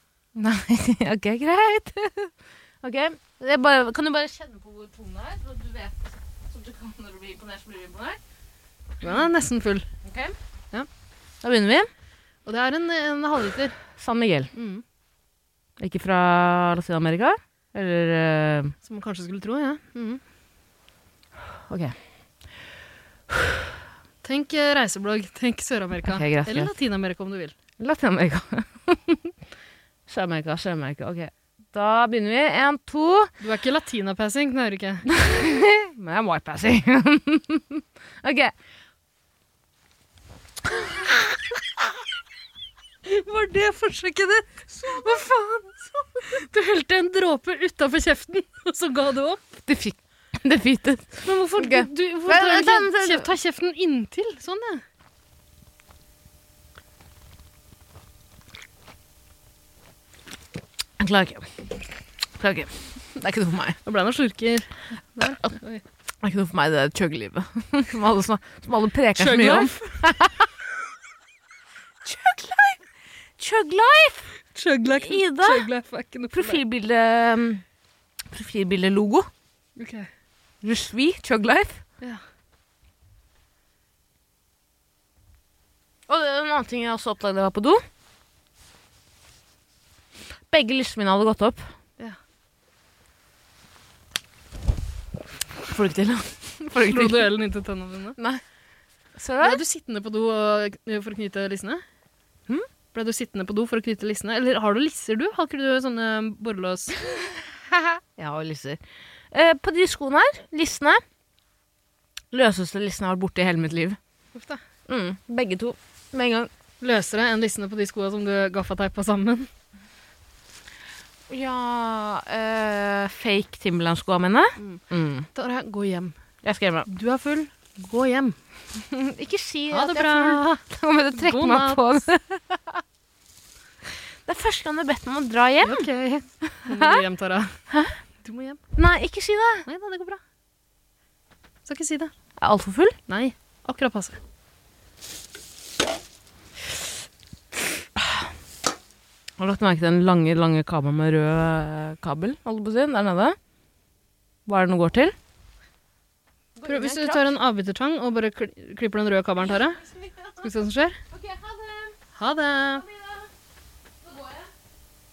Nei, ok, greit. Ok, jeg bare, Kan du bare kjenne på hvor tung den er? Så du vet så du kan når du blir imponert, så blir du imponert. Den er nesten full. Da begynner vi. Og det er en, en halvliter. San Miguel. Mm. Ikke fra Latin-Amerika? Eller eh, Som man kanskje skulle tro, ja. Mm. Ok. Tenk eh, reiseblogg. Tenk Sør-Amerika. Ok, greit, Eller greit. Latin-Amerika, om du vil. Latin-Amerika. Sør-Amerika, Sør-Amerika. Ok. Da begynner vi. Én, to. Du er ikke latinapassing, det er du ikke. Men jeg er white-passing. ok. Var det forsøket ditt? Hva faen? Du helte en dråpe utafor kjeften, og så ga du opp. Det fikk det fikk det. Men hvorfor, Ok. du, hvorfor Vent, drar du vent, vent, ikke vent. kjef, ta kjeften inntil? Sånn, ja. Jeg klarer ikke. Klarer ikke. Det er ikke noe for meg. Nå ble han og slurker. Det er ikke noe for meg, det der chug-livet. Som alle, snak- som alle preker så mye om. Chug life! Chuglack Ida? Chuglack er ikke noe for meg. Profilbilde Profilbildelogo. Ok. Je suis Chug life. Ja. Og det er en annen ting jeg også oppdaget da jeg var på do. Begge listene mine hadde gått opp. Ja. Får du ikke til, da? Får du Slo ikke du til? ølen inntil tennene dine? Ser du Ble her? du sittende på do og, for å knyte lissene? Hm? Ble du sittende på do for å knyte lissene? Eller har du lisser, du? Har ikke du sånne borrelås? Ja, og lisser. Eh, på de skoene her, lissene Løseste lissene jeg har vært borti i hele mitt liv. Uff da. Mm, begge to. Med en gang. Løsere enn lissene på de skoa som du gaffateipa sammen? Ja eh, Fake Timberland-skoa mine. Mm. Tara, gå hjem. Jeg skal hjem. Du er full. Gå hjem. Ikke si Ha at jeg det bra. er full. Nå må du trekke God meg på det. Det er første gang du har bedt meg om å dra hjem. Ok. Nå må du hjem, Tara. Du må hjem. Nei, ikke si det. Nei da, det går bra. Skal ikke si det. Jeg er altfor full. Nei. Akkurat passe. Har du lagt merke til den lange lange kabelen med rød eh, kabel holdt på å si, der nede? Hva er det den går til? Prøv, hvis du tar en avbitertang og bare kli- klipper den røde kabelen, Tara. Skal vi se hva som skjer? Ha det.